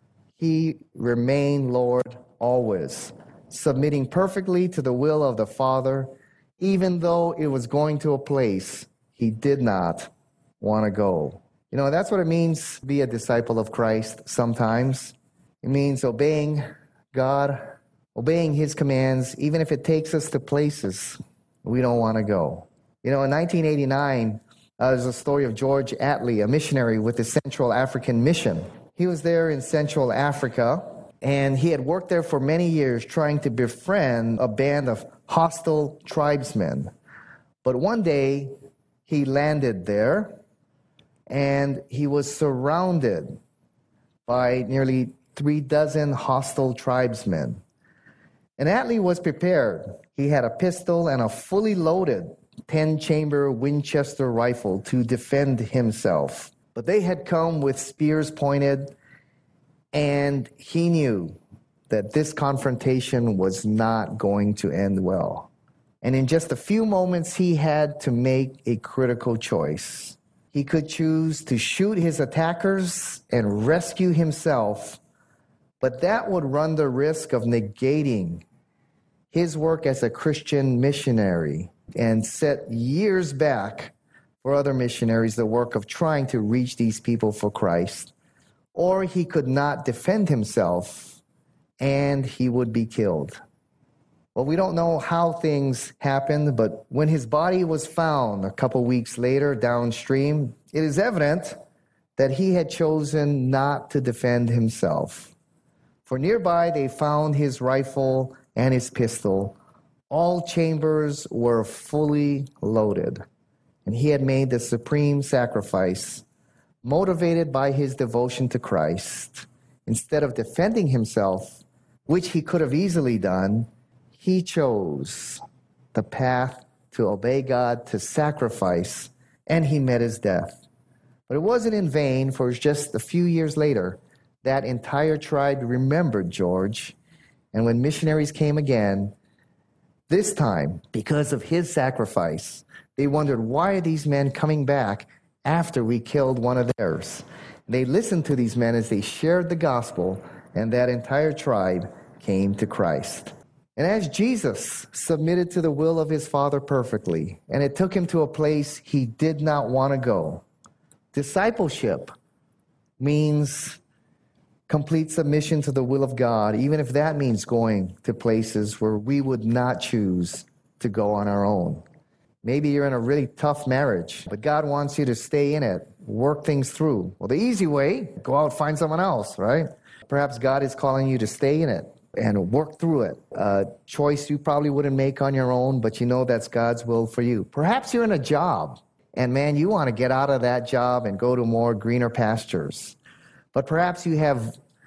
He remained Lord always, submitting perfectly to the will of the Father, even though it was going to a place he did not want to go. You know, that's what it means to be a disciple of Christ sometimes. It means obeying God, obeying his commands, even if it takes us to places we don't want to go. You know, in 1989, uh, there's a story of George Attlee, a missionary with the Central African Mission. He was there in Central Africa and he had worked there for many years trying to befriend a band of hostile tribesmen. But one day he landed there and he was surrounded by nearly three dozen hostile tribesmen. And Atlee was prepared. He had a pistol and a fully loaded 10 chamber Winchester rifle to defend himself. But they had come with spears pointed and he knew that this confrontation was not going to end well. And in just a few moments, he had to make a critical choice. He could choose to shoot his attackers and rescue himself, but that would run the risk of negating his work as a Christian missionary and set years back for other missionaries the work of trying to reach these people for Christ or he could not defend himself and he would be killed. Well, we don't know how things happened, but when his body was found a couple weeks later downstream, it is evident that he had chosen not to defend himself. For nearby, they found his rifle and his pistol. All chambers were fully loaded, and he had made the supreme sacrifice motivated by his devotion to Christ, instead of defending himself, which he could have easily done, he chose the path to obey God, to sacrifice, and he met his death. But it wasn't in vain, for just a few years later, that entire tribe remembered George. And when missionaries came again, this time, because of his sacrifice, they wondered why are these men coming back after we killed one of theirs. They listened to these men as they shared the gospel, and that entire tribe came to Christ. And as Jesus submitted to the will of his Father perfectly, and it took him to a place he did not want to go, discipleship means complete submission to the will of God, even if that means going to places where we would not choose to go on our own. Maybe you're in a really tough marriage, but God wants you to stay in it, work things through. Well, the easy way, go out, find someone else, right? Perhaps God is calling you to stay in it and work through it. A choice you probably wouldn't make on your own, but you know that's God's will for you. Perhaps you're in a job and man, you want to get out of that job and go to more greener pastures. But perhaps you have